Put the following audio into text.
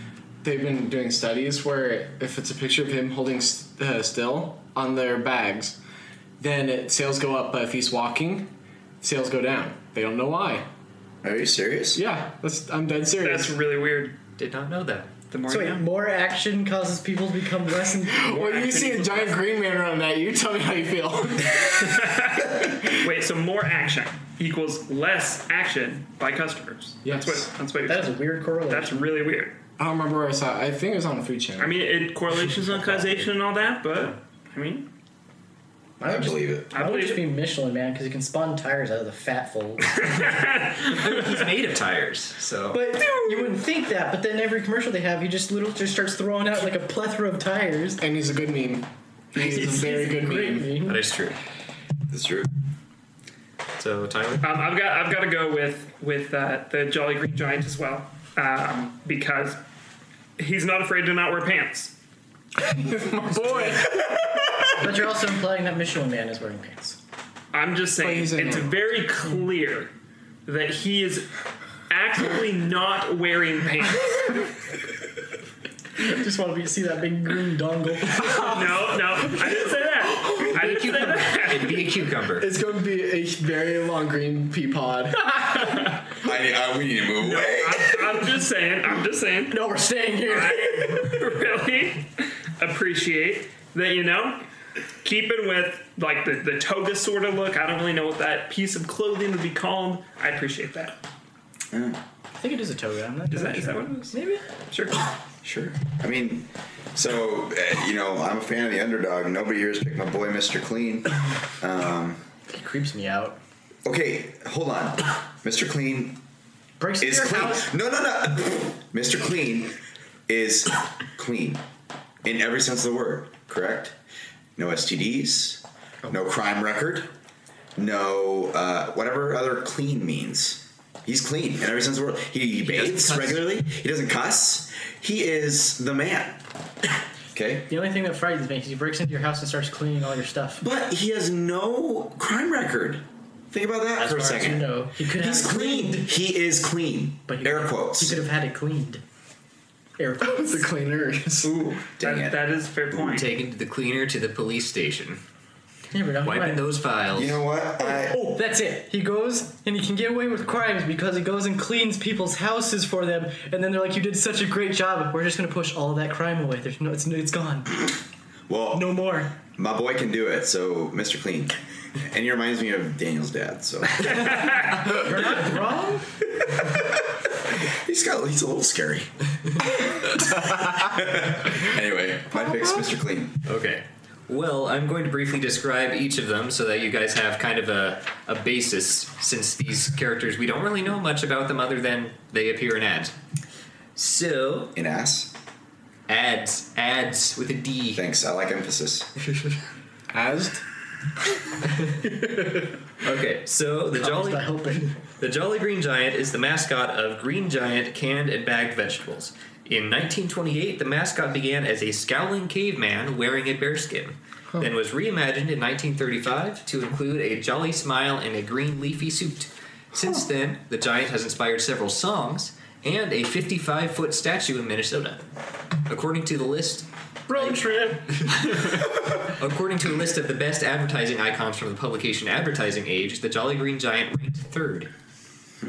They've been doing studies where if it's a picture of him holding s uh, still on their bags, then it, sales go up. But if he's walking, sales go down. They don't know why. Are you serious? Yeah, that's, I'm dead serious. That's really weird. Did not know that. The more So wait, more action causes people to become less. In- when you see a giant green man around that, you tell me how you feel. Wait, so more action equals less action by customers. Yes. That's what, that's what you're that is a weird correlation. That's really weird. I don't remember where I saw it. I think it was on the Food I Channel. mean, it correlations on causation and all that, but I mean, I believe it. I I would believe just it. be Michelin man because he can spawn tires out of the fat fold. He's made of tires, so. But you wouldn't think that. But then every commercial they have, he just literally just starts throwing out like a plethora of tires. And he's a good meme. He's a very good meme. That is true. That's true. So, Tyler? Um, I've got I've got to go with with uh, the Jolly Green Giant as well um, because he's not afraid to not wear pants. Boy, But you're also implying that Michelin man is wearing pants. I'm just saying he's a it's man. very clear that he is actively not wearing pants. Just want to see that big green dongle. No, no, I didn't say that. I didn't say Cucumber. that. It'd be a cucumber. It's going to be a very long green pea pod. I need, I, we need to move away. I'm, I'm just saying. I'm just saying. no, we're staying here. I really appreciate that, you know, keeping with like the, the toga sort of look. I don't really know what that piece of clothing would be called. I appreciate that. I think it is a toga. I'm not Is that, is that what it is? Maybe. Sure. Sure. I mean, so uh, you know, I'm a fan of the underdog. Nobody here has picked my boy, Mister Clean. It creeps me out. Okay, hold on, Mister Clean Breaks is into your clean. house. No, no, no. Mister Clean is clean in every sense of the word. Correct. No STDs. No crime record. No uh, whatever other clean means. He's clean in every sense of the word. He, doesn't bathes cuss. regularly. He doesn't cuss. He is the man. Okay. The only thing that frightens me is he breaks into your house and starts cleaning all your stuff. But he has no crime record. Think about that As for far a as second. you know, he could have He's clean. cleaned. He is clean. But he, Air quotes. He could have had it cleaned. Air quotes. the cleaners. Ooh, dang That, it. that is a fair point. Taken to the cleaner to the police station. Never know. Wiping those files. you know what? I, Oh, that's it. He goes and he can get away with crimes because he goes and cleans people's houses for them, and then they're like, "You did such a great job. We're just gonna push all that crime away. There's no, it's it's gone. well, No more." my boy can do it. So, Mr. Clean. And he reminds me of Daniel's dad. So You're not wrong. he's got he's a little scary. anyway, my pick's Mr. Clean. Okay. Well, I'm going to briefly describe each of them so that you guys have kind of a, a basis, since these characters, we don't really know much about them other than they appear in ads. So, In ass. ads, ads with a D. Thanks. I like emphasis. As Okay, so the Jolly, Jolly. Not helping. the Jolly Green Giant is the mascot of Green Giant canned and bagged vegetables. In 1928, the mascot began as a scowling caveman wearing a bearskin, then was reimagined in 1935 to include a jolly smile and a green leafy suit. Since then, the giant has inspired several songs and a 55 foot statue in Minnesota. According to the list, Road trip. According to a list of the best advertising icons from the publication Advertising Age, the Jolly Green Giant ranked third.